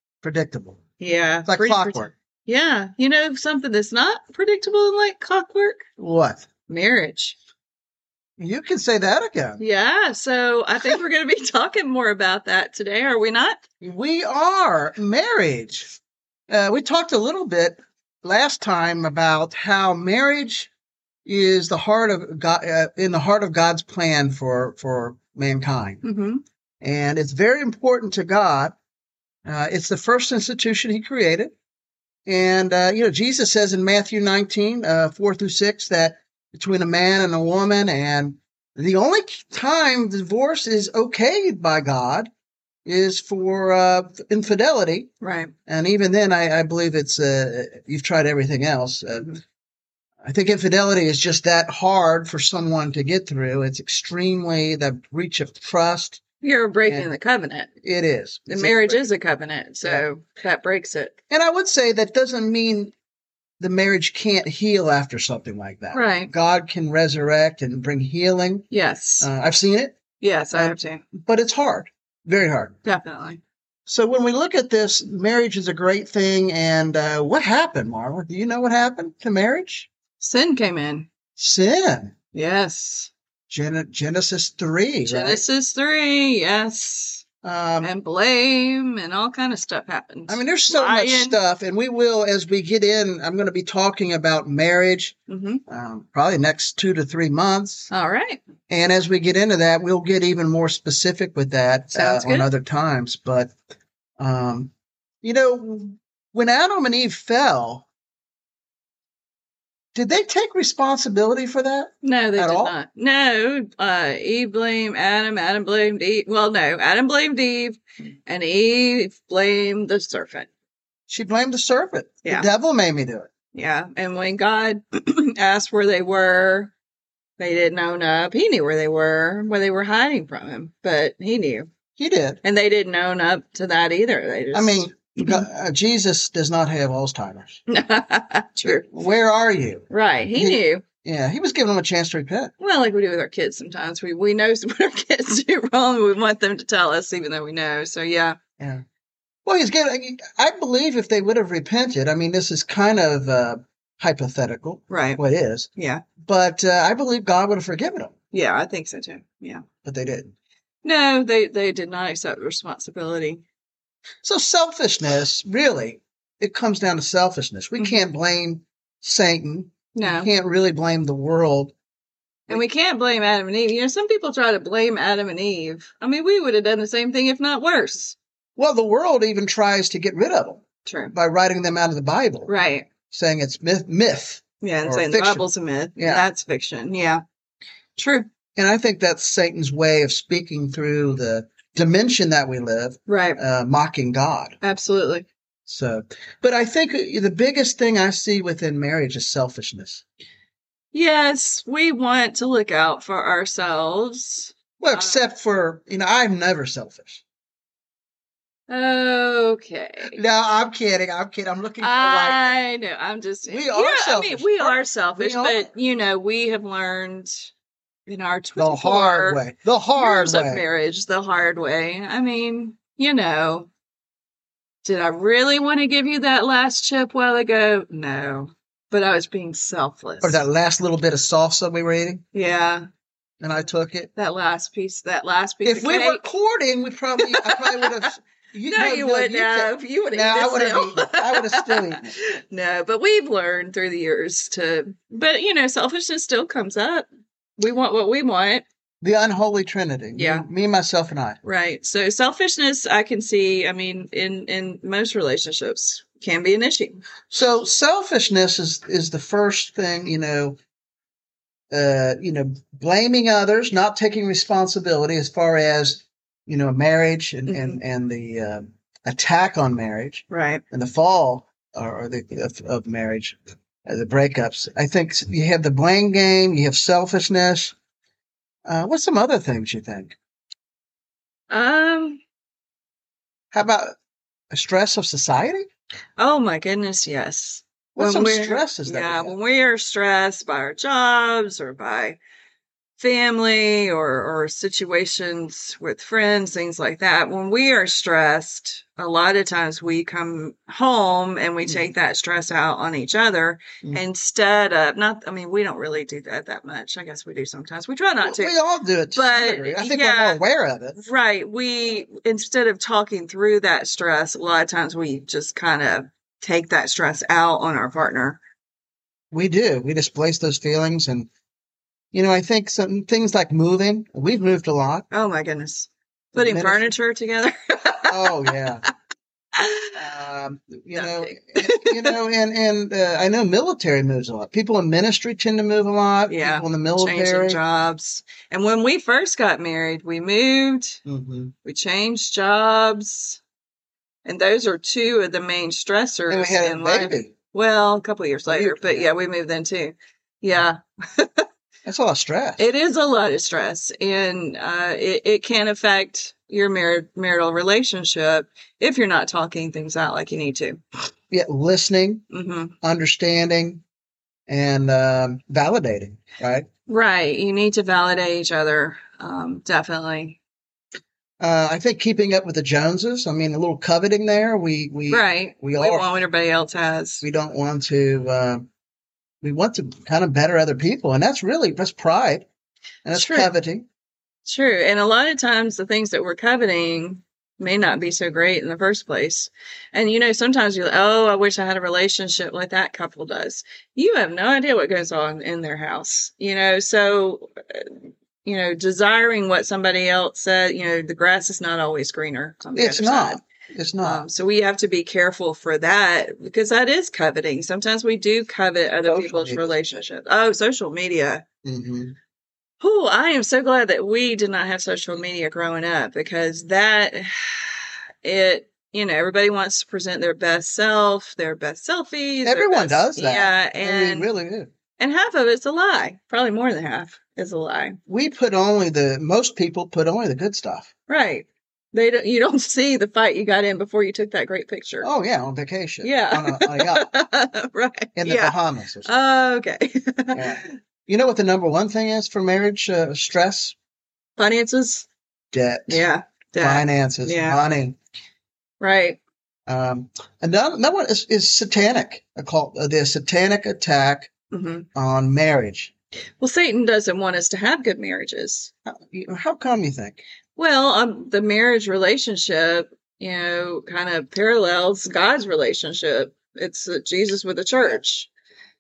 Predictable. Yeah. It's like pretty- clockwork. yeah. You know something that's not predictable and like clockwork? What? Marriage. You can say that again. Yeah. So I think we're going to be talking more about that today, are we not? We are marriage. Uh, we talked a little bit last time about how marriage is the heart of God, uh, in the heart of God's plan for for mankind, Mm-hmm. and it's very important to God. Uh, it's the first institution He created, and uh, you know Jesus says in Matthew 19, uh, four through six that between a man and a woman, and the only time divorce is okayed by God is for uh, infidelity. Right. And even then, I, I believe it's uh, you've tried everything else. Uh, Mhm. I think infidelity is just that hard for someone to get through. It's extremely the breach of trust. You're breaking And- the covenant. It is. The It's- marriage is a covenant, so that breaks it. and I would say that doesn't mean the marriage can't heal after something like that. Right. God can resurrect and bring healing. Yes. Uh, I've seen it, yes, I uh, have to. but it's hard, very hard. Definitely. So when we look at this, marriage is a great thing. And uh, what happened, Marla? Do you know what happened to marriage? Sin came in. Sin. Yes. Gen- Genesis three. right? Genesis 3. Yes. Um, and blame and all kind of stuff happens. I mean, there's so much Lying. stuff, and we will as we get in. I'm going to be talking about marriage Mhm. um, probably next two to three months, All right. and as we get into that, we'll get even more specific with that uh, Sounds good. on other times. But um, you know, when Adam and Eve fell, did they take responsibility for that? No, they At did all? not. No, uh, Eve blamed Adam. Adam blamed Eve. Well, no, Adam blamed Eve, Hmm. and Eve blamed the serpent. She blamed the serpent. Yeah. The devil made me do it. Yeah, and when God asked where they were, they didn't own up. He knew where they were, where they were hiding from him, but he knew, He did. and they didn't own up to that either. They just, I mean, God, uh, Jesus does not have Alzheimer's. true, Where are you? right? He He- knew. Yeah, he was giving them a chance to repent. Well, like we do with our kids sometimes. We we know what our kids do wrong. We want them to tell us, even though we know. So yeah, Yeah. Well, he's giving. I believe if they would have repented, I mean, this is kind of uh, hypothetical. right. What is? Yeah, But uh, I believe God would have forgiven them, yeah, I think so too. Yeah. but they didn't. No, they they did not accept responsibility. So selfishness, really, it comes down to selfishness. We Mhm. can't blame Satan. No, We can't really blame the world. And we can't blame Adam and Eve. You know, some people try to blame Adam and Eve. I mean, we would have done the same thing, if not worse. Well, the world even tries to get rid of them True. by writing them out of the Bible, Right. saying it's myth. Myth. Yeah, and Or saying the fiction. Bible's a myth. Yeah. That's fiction. Yeah. True. And I think that's Satan's way of speaking through the dimension that we live, Right. uh, mocking God. Absolutely. So, but I think uh, the biggest thing I see within marriage is selfishness. Yes, we want to look out for ourselves. Well, Uh, except for, you know, I'm never selfish. Okay. No, I'm kidding. I'm kidding. I'm looking for like, I know. I'm just. We you are know, I selfish. mean, we We are selfish, are. but you know, we have learned in our the 24 hard way. The hard years of way. marriage the hard way. I mean, you know, did I really want to give you that last chip while ago? No, but I was being selfless. Or Oh, that last little bit of salsa we were eating, yeah, and I took it. that last piece, that last piece. If of we cake. were recording, we probably, I probably would have. You, no, you wouldn't you can't- have. You would No, I have. would've eaten it. I would've still eaten No, but we've learned through the years to. But you know, selfishness still comes up. We want what we want. The unholy trinity. Me- Yeah. Me, myself, and I. Right. So selfishness I can see, I mean, in in most relationships can be an issue. So selfishness is is the first thing, you know. Uh, you know, blaming others, not taking responsibility as far as you know, marriage and and Mm-hmm. and the uh, attack on marriage Right. and the fall or, or the of, of marriage, uh, the breakups. I think you have the blame game, you have selfishness, Uh, what's some other things you think? Um. How about a stress of society? Oh my goodness. Yes. What's some we're- stresses that we yeah have? when we are stressed by our jobs or by family or or situations with friends things like that when we are stressed a lot of times we come home and we Mhm. take that stress out on each other Mhm. instead of not i mean we don't really do that that much i guess we do sometimes we try not to We all do it. To But, some degree. I think yeah. we're more aware of it. Right. We, instead of talking through that stress, a lot of times we just kind of take that stress out on our partner. We do. We displace those feelings, and you know, I think some things like moving. We've moved a lot. Oh my goodness. Putting Medicine. furniture together. Oh yeah. um, you No, know, eh, big. you know, and and uh, I know military moves a lot. People in ministry tend to move a lot. Yeah. People in the Changing military. jobs. And when we first got married, we moved, Mhm. we changed jobs. And those are two of the main stressors And we had a in life. baby. Well, a couple of years A later, year- but yeah. yeah, we moved then too. Yeah. That's a lot of stress. It is a lot of stress, and uh, it, it can affect your mar- marital relationship if you're not talking things out like you need to. Yeah, listening, hmm understanding, and um, validating. Right. Right. You need to validate each other. Um, definitely. Uh, I think keeping up with the Joneses. I mean, a little coveting there. We we Right. we We all want what everybody else has. we don't want to. Uh, we want to kind of better other people, and that's really that's pride, and that's Sure. coveting. True. And a lot of times the things that we're coveting may not be so great in the first place. And you know, sometimes you're like, oh, I wish I had a relationship like that couple does. You have no idea what goes on in their house, you know? So, uh, you know, desiring what somebody else said, you know, the grass is not always greener. on the It's other not. side. It's not. Um, so we have to be careful for that because that is coveting. Sometimes we do covet other Social people's media. relationships. Oh, social media. hmm Oh, I am so glad that we did not have social media growing up because that it you know everybody wants to present their best self, their best selfies. their Everyone best- does that. Yeah, And and we really do. and half of it's a lie. Probably more than half is a lie. We put only the most people put only the good stuff. Right? They don't. You don't see the fight you got in before you took that great picture. Oh yeah, on vacation. Yeah. on a, on a yacht right. in the yeah. Uh, Bahamas. Or something. okay. Yeah. you know what the number one thing is for marriage? Uh, stress, Finances. debt, Yeah. Yeah. finances, Yeah. money. Right. Um, another, another one is, is satanic occult, uh, the satanic attack hmm on marriage. Well, Satan doesn't want us to have good marriages. How, you- how come you think? Well, um, the marriage relationship, you know, kind of parallels God's relationship. It's uh, Jesus with the church.